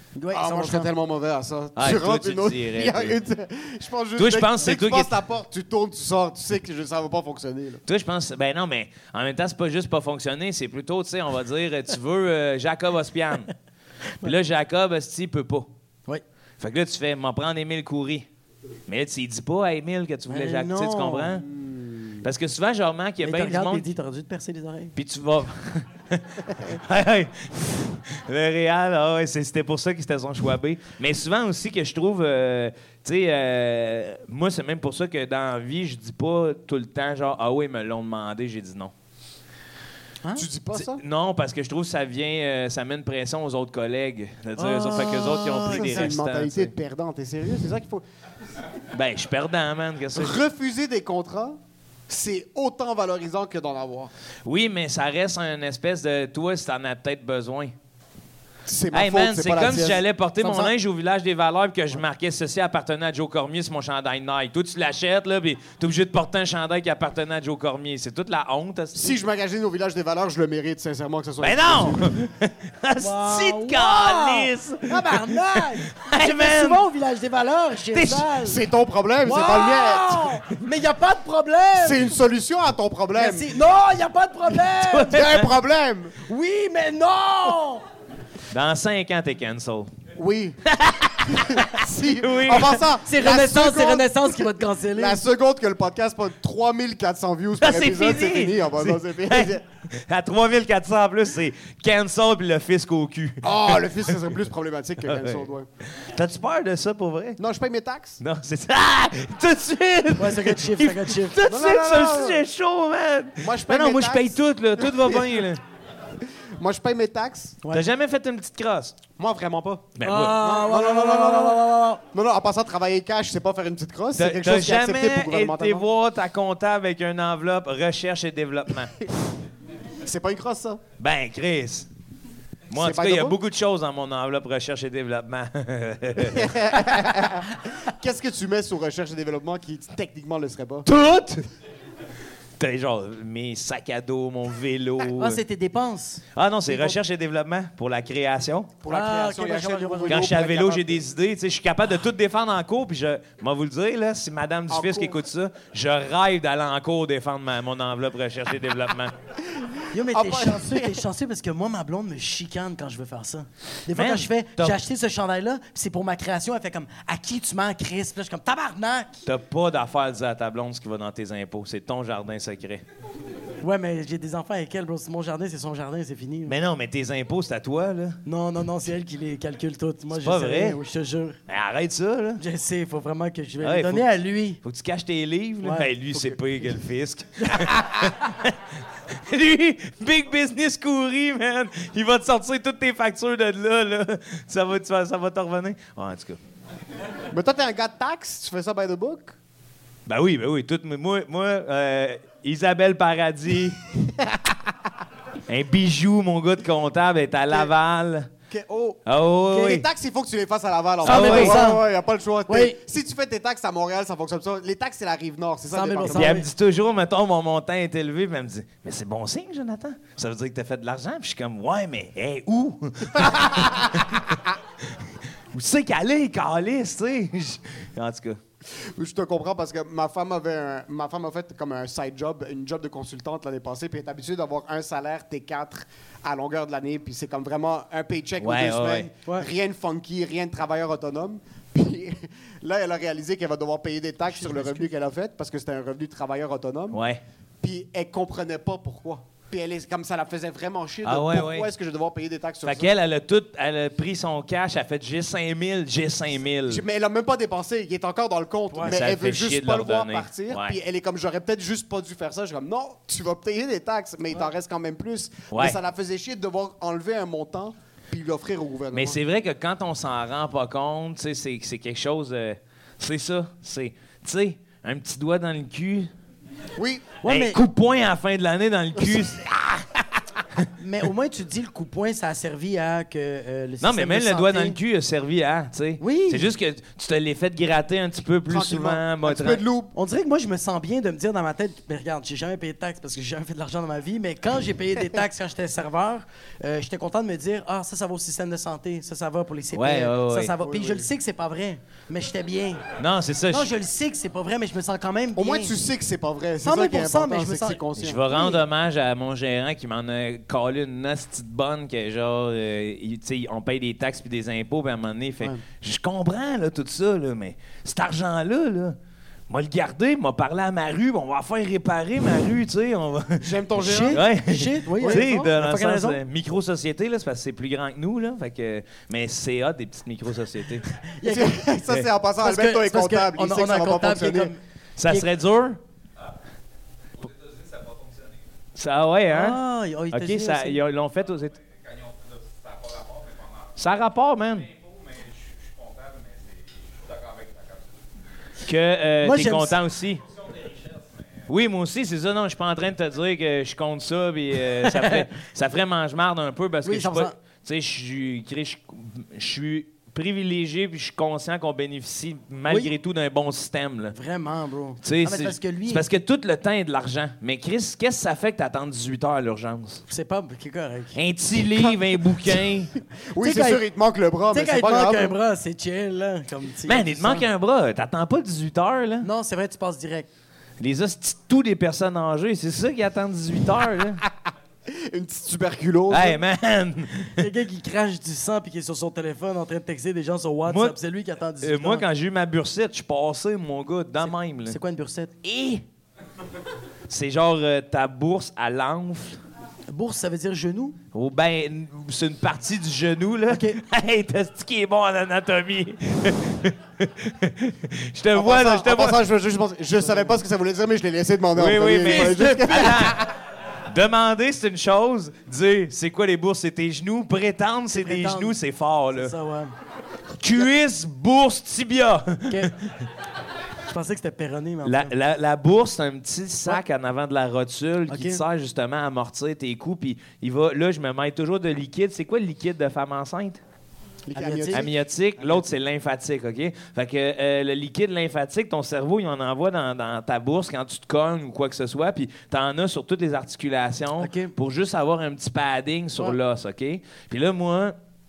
Ouais, Ah, ça moi, va je serais bien. tellement mauvais à ça. Ah, tu toi, rentres tu une autre. dirais, il y a toi. une- Je pense juste. Toi, je dès- pense que c'est dès toi tu qui- passes ta porte, tu tournes, tu sors. Tu sais que je- ça va pas fonctionner. là. Toi, je pense. Ben non, mais en même temps, c'est pas juste pas fonctionner, c'est plutôt, tu sais, on va dire, tu veux euh, Jacob Ospian. Puis là, Jacob, Osti, il peut pas. Oui. Fait que là, tu fais, m'en prendre Émile Coury. Mais là, tu dis pas à Émile que tu voulais Mais Jacob. Tu sais, tu Ben non. comprends? Parce que souvent, je remarque qu'il y a Mais bien tu du regardes, monde. il dit, t'aurais dû te percer les oreilles. Puis tu vas. Hey, hey. Le Real, ah ouais, c'est- c'était pour ça que c'était son choix B. Mais souvent aussi que je trouve, euh, tu sais, euh, moi c'est même pour ça que dans la vie, je dis pas tout le temps genre ah oui, ils me l'ont demandé, j'ai dit non. Tu dis pas ça? Non, parce que je trouve que ça vient, euh, ça met une pression aux autres collègues. De dire, eux autres- fait que les autres, ils ont Ah, Ça, pris des c'est une restants. tu mentalité sais. de perdant. T'es sérieux? C'est ça qu'il faut. Ben, je suis perdant, man. qu'est-ce que c'est? Refuser des contrats, c'est autant valorisant que d'en avoir. Oui, mais ça reste une espèce de toi si t'en as peut-être besoin. C'est ma Hey faute, man, c'est c'est pas la comme si tienne. j'allais porter Ça me mon semble- linge au village des valeurs et que je marquais ceci appartenait à Joe Cormier sur mon chandail Nike. Toi, tu l'achètes, là, puis t'es obligé de porter un chandail qui appartenait à Joe Cormier. C'est toute la honte. hostie. Si je magasine au village des valeurs, je le mérite sincèrement que ce soit. Ben non! Hostie de calice! Ah, Tabarnak! Hey, Je man! vais souvent au village des valeurs, j'ai T'es- Ah! mal. C'est ton problème, c'est pas le mien. Wow! Mais y a pas de problème! C'est une solution à ton problème. Merci. Non, y a pas de problème! Il y a un problème. oui, mais non! Dans 5 ans, t'es cancel. Oui. si. Oui. En passant, C'est la Renaissance, c'est seconde- Renaissance qui va te canceller. La seconde que le podcast passe 3400 views Ah, par épisode, c'est fini. En passant, c'est C'est- fini. à 3400 en plus, c'est cancel puis le fisc au cul. Oh, le fils, ça serait plus problématique que Hanson, Ah, ouais. ouais. T'as-tu peur de ça pour vrai? Non, je paye mes taxes. Non, c'est ça. Ah! Tout de suite! Ouais, ça gars de chiffre, ça gars de chiffre. Tout de Non, suite, non, ça non, aussi, non. c'est chaud, man! Moi, je paye Ben non, mes moi, je paye taxes. tout, là. Tout va bien, là. Moi, je paye mes taxes. T'as jamais fait une petite crosse? Moi, vraiment pas. Ben, Ah, Non, ouais, non, ouais, non, ouais, non, non, ouais, non, ouais, ouais, ouais. Non, non, en passant, travailler cash, c'est pas faire une petite crosse. T'as C'est quelque t'as chose qui est accepté jamais pour été gouvernementalement. voir ta comptable avec une enveloppe recherche et développement. C'est pas une crosse, ça. ben, Chris. Moi, en C'est tout by cas, il y the a book? beaucoup de choses dans mon enveloppe recherche et développement. Qu'est-ce que tu mets sur recherche et développement qui techniquement le serait pas? Toutes? T'as genre mes sacs à dos, mon vélo. Ah, c'est tes dépenses. Ah non, c'est recherche et développement pour la création. Pour la Ah, création, ok, il ben, achète je vois, des je vois. Quand je suis à pour être vélo, capable j'ai des idées. Tu sais, Je suis capable de tout défendre en cours. Puis je vais vous le dire, là, si Madame En Dufis qui cours. écoute ça, je rêve d'aller en cours défendre ma- mon enveloppe recherche et développement. Yo, mais Ah, t'es pas- chanceux, t'es chanceux parce que moi, ma blonde me chicane quand je veux faire ça. Des fois, Man, quand je fais, t'as- j'ai acheté ce chandail-là, puis c'est pour ma création, elle fait comme, à qui tu mens, Chris? Puis là, je suis comme, tabarnak! T'as pas d'affaire à dire à ta blonde ce qui va dans tes impôts. C'est ton jardin secret. Ouais, mais j'ai des enfants avec elle, bro. C'est mon jardin, c'est son jardin, c'est fini. Mais non, mais tes impôts, c'est à toi, là. Non, non, non, c'est elle qui les calcule toutes. Moi, C'est je pas sais vrai? rien, oui, je te jure. Mais arrête ça, là. Je sais, il faut vraiment que je vais Ouais, les donner faut- à lui. Faut que tu caches tes livres. là. Ouais. Ben, lui, c'est pire que le fisc. lui, big business courri, man. Il va te sortir toutes tes factures de là, là. Ça va, tu vas- ça va te revenir. Ouais, en tout cas. Mais toi, t'es un gars de taxes, tu fais ça by the book? Ben oui, ben oui. toutes mes- moi, moi euh, Isabelle Paradis, un bijou, mon gars de comptable, est à Laval. Que- oh. Ah oui, Que oui. Les taxes, il faut que tu les fasses à Laval. en 100 fait. 000 ouais, ouais, ouais, y a pas le choix. T'es- Oui. Si tu fais tes taxes à Montréal, ça fonctionne comme ça. Les taxes, c'est la rive nord, c'est ça. 100 le 000 département. Puis elle me oui. dit toujours, mettons, mon montant est élevé. Puis elle me dit, mais c'est bon signe, Jonathan. Ça veut dire que t'as fait de l'argent. Puis je suis comme, ouais, mais hey, où? où c'est qu'elle est, calice, tu sais? Je- En tout cas. Je te comprends parce que ma femme avait un- ma femme a fait comme un side job, une job de consultante l'année passée, puis elle est habituée d'avoir un salaire T4 à longueur de l'année, puis c'est comme vraiment un paycheck ou deux Ouais, ouais, semaines, rien de funky, rien de travailleur autonome. Puis là, elle a réalisé qu'elle va devoir payer des taxes sur le revenu qu'elle a fait parce que c'était un revenu de travailleur autonome. Ouais. Puis elle comprenait pas pourquoi. Puis elle est comme ça la faisait vraiment chier. de Ah ouais, pourquoi ouais. est-ce que je vais devoir payer des taxes sur Fait ça? qu'elle, elle a tout, elle a pris son cash, elle a fait j'ai 5000, j'ai 5000. J'ai- Mais elle a même pas dépensé, il est encore dans le compte. mais Ça elle fait veut chier juste de pas leur le voir donner. partir. Ouais. Puis elle est comme j'aurais peut-être juste pas dû faire ça. Je suis comme non, tu vas payer des taxes, mais il t'en reste quand même plus. Ouais. Mais ça la faisait chier de devoir enlever un montant puis l'offrir au gouvernement. Mais c'est vrai que quand on s'en rend pas compte, tu sais, c'est c'est quelque chose. euh, c'est ça. C'est. Tu sais, un petit doigt dans le cul. Oui. Ouais, un mais- coup de poing à la fin de l'année dans le cul. c'est- Ah! mais au moins, tu dis le coup de poing, ça a servi à que euh, le Non, système mais même de le doigt dans santé- le cul a servi à, tu sais. Oui. C'est juste que tu te l'es fait gratter un petit peu plus Tranquillement. souvent. Un moi, petit peu de tra- loup. On dirait que moi, je me sens bien de me dire dans ma tête, mais regarde, j'ai jamais payé de taxes parce que j'ai jamais fait de l'argent dans ma vie, mais quand j'ai payé des taxes quand j'étais serveur, euh, j'étais content de me dire, ah, ça, ça va au système de santé, ça, ça va pour les CPE, Ouais, ouais, ça, ouais. ça va. Puis je le sais que c'est pas vrai, mais j'étais bien. Non, c'est ça. Non, je- je le sais que c'est pas vrai, mais je me sens quand même bien. Au moins, tu sais que c'est pas vrai. C'est 100 000 ça qui est important, mais je me c'est que sens- c'est conscient. Je vais rendre hommage à mon gérant qui m'en a collé une petite bonne que genre, euh, il- tu sais, on paye des taxes puis des impôts, puis à un moment donné, il fait Je comprends là, tout ça, là, mais cet argent-là, là, m'a le garder, m'a parlé à ma rue, puis on va faire réparer ma rue, tu sais. on va- J'aime ton Shit, gérant. Ouais. shit, oui, il a Tu sais, raison, il a dans le fucking sens raison. euh, micro-société, là, c'est parce que c'est plus grand que nous, là. Fait que, mais c'est hot, des petites micro-sociétés. ça, c'est en passant. Parce que- Alberto est c'est parce que comptable. on Il a- sait on que a ça un va pas comptable qui est fonctionner. comme- Ça Qui est- serait dur? Ça, ouais, hein? Ah, il- oh, il t'a ok, dit ça, aussi. ils l'ont fait aux États. Ça a rapport, man. Que euh, Moi, t'es j'aime content ça. aussi. Oui, moi aussi, c'est ça. Non, je suis pas en train de te dire que je compte ça, puis euh, ça ferait, ça ferait mange-marde un peu parce Oui, que je suis 100%. pas. Tu sais, je suis- crée, je- je suis privilégié puis je suis conscient qu'on bénéficie malgré tout d'un bon système. Là. Vraiment, bro. Tu sais, Ah, mais c'est parce que lui, c'est parce que tout le temps est de l'argent. Mais Chris, qu'est-ce que ça fait que t'attends 18 heures à l'urgence? c'est pas c'est correct. Tu Un petit livre, un bouquin. Oui, Tu sais, c'est quand sûr, il te manque le bras, sais, mais quand c'est il te pas manque un grave. bras, c'est chill, là. Comme, tu sais, Man, il tu te manque sens- un bras. T'attends pas 18 heures, là. Non, c'est vrai, tu passes direct. Les hosties de tous des personnes âgées, c'est ça qui attendent 18 heures, là. Une petite tuberculose. hey, man! Quelqu'un qui crache du sang puis qui est sur son téléphone en train de texter des gens sur WhatsApp. Moi- c'est lui qui attend 18 Euh, moi, ans. quand j'ai eu ma bursette, je suis passé, mon gars, dans même, là. C'est quoi une bursette? Eh! Et... C'est genre euh, ta bourse à l'enfle. Bourse, ça veut dire genou? Oh, ben, n- c'est une partie du genou, là. hey, t'as ce qui est bon en anatomie. je te En vois, passant- là, je te en vois. passant, je veux juste penser- je savais pas ce que ça voulait dire, mais je l'ai laissé demander. Oui, en oui, premier. mais. Il fallait juste- Attends. Demander, c'est une chose. Dire, c'est quoi les bourses, c'est tes genoux. Prétendre, c'est des prétendre. genoux, c'est fort, là. Ça, ouais. Cuisse, bourse, tibia. OK. Je pensais que c'était péronné, mais en La, tout cas. la- la bourse, c'est un petit sac en avant de la rotule Ok. qui te sert justement à amortir tes coups. Puis il va, là, je me mets toujours de liquide. C'est quoi le liquide de femme enceinte? Les Amniotique. amniotiques. Amniotique. L'autre, c'est lymphatique, OK? Fait que euh, le liquide lymphatique, ton cerveau, il en envoie dans, dans ta bourse quand tu te cognes ou quoi que ce soit. Puis t'en as sur toutes les articulations Ok. pour juste avoir un petit padding sur Ouais. l'os, OK? Puis là, moi...